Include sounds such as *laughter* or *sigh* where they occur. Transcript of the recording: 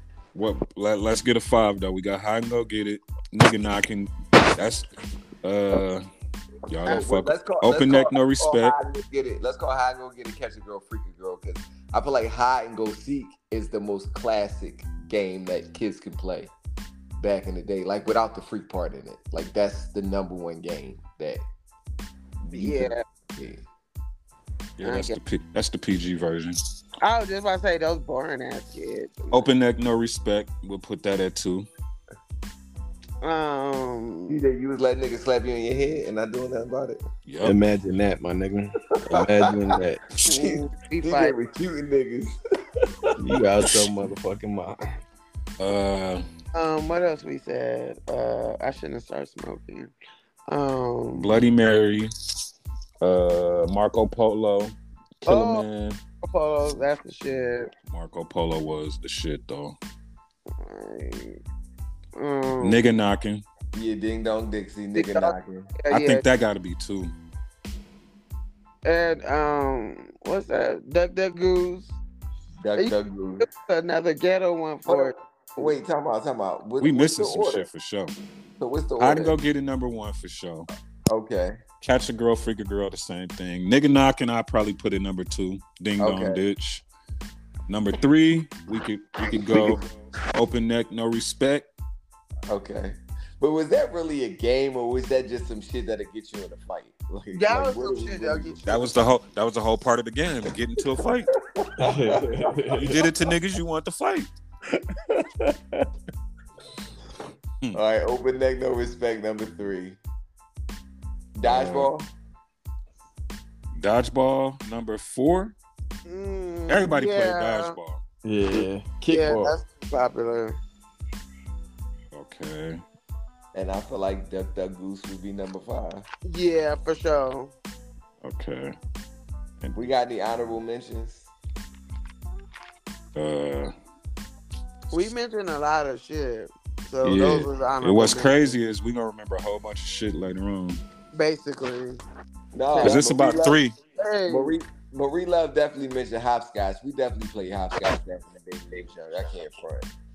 what let, let's get a five though. We got high and go get it. Nigga knocking. That's uh y'all Well, don't fuck. let's call- Open neck, let's call- no let's call respect. High and Go Get it. Let's call high and go get it. Catch a girl, freak a girl. Because I feel like high and go seek is the most classic game that kids can play back in the day, like without the freak part in it. Like that's the number one game that. you can Yeah, play. Yeah, that's the P, that's the PG version. I was just about to say those boring ass kids. Open neck, no respect. We'll put that at two. *laughs* Um, DJ, you was letting niggas slap you on your head and not doing nothing about it. Yup. Imagine that, my nigga. Imagine that. we DJ fight. was shooting niggas. You out your motherfucking mind. Uh, Um, what else we said? Uh, I shouldn't have started smoking. Um, Bloody Mary. Uh, Marco Polo. Oh. Killer Man. Polo, that's the shit. Marco Polo was the shit though. Like, Um, Nigga knocking. Yeah, ding dong Dixie, Ding nigga dong. knocking. yeah, I yeah. think that got to be two. and um, what's that? Duck, duck, goose. Duck, duck, goose. Another ghetto one for it. Wait, talking about, talking about. What, We what's missing the some order? shit for sure. So what's the I'd order? go get it number one for sure. Okay. Catch a girl, freak a girl, the same thing. Nigga knocking, I probably put it number two. Ding dong Okay. ditch. Number three, we could we could go Open neck, no respect. Okay. But was that really a game or was that just some shit that'll get you in a fight? *laughs* Like, That like, was what some we shit really- that'll get you- That was the whole. That was the whole part of the game. Get into a fight. You did it to niggas you want to fight. All right, open neck, no respect, number three. Dodgeball? Dodgeball number four. Mm, Everybody played yeah. dodgeball. Yeah. Yeah, Kickball. that's too popular. Okay. and I feel like Duck Duck Goose would be number five. Yeah, for sure. Okay. We got any honorable mentions? Uh, We mentioned a lot of shit. So Yeah. those was honorable. what's mentions, crazy is we gonna remember a whole bunch of shit later on. Basically. No. Cause it's Marie about Love- three. Hey, Marie, Marie Love definitely mentioned hopscotch. We definitely played hopscotch back in the day. when they was young. I can't front.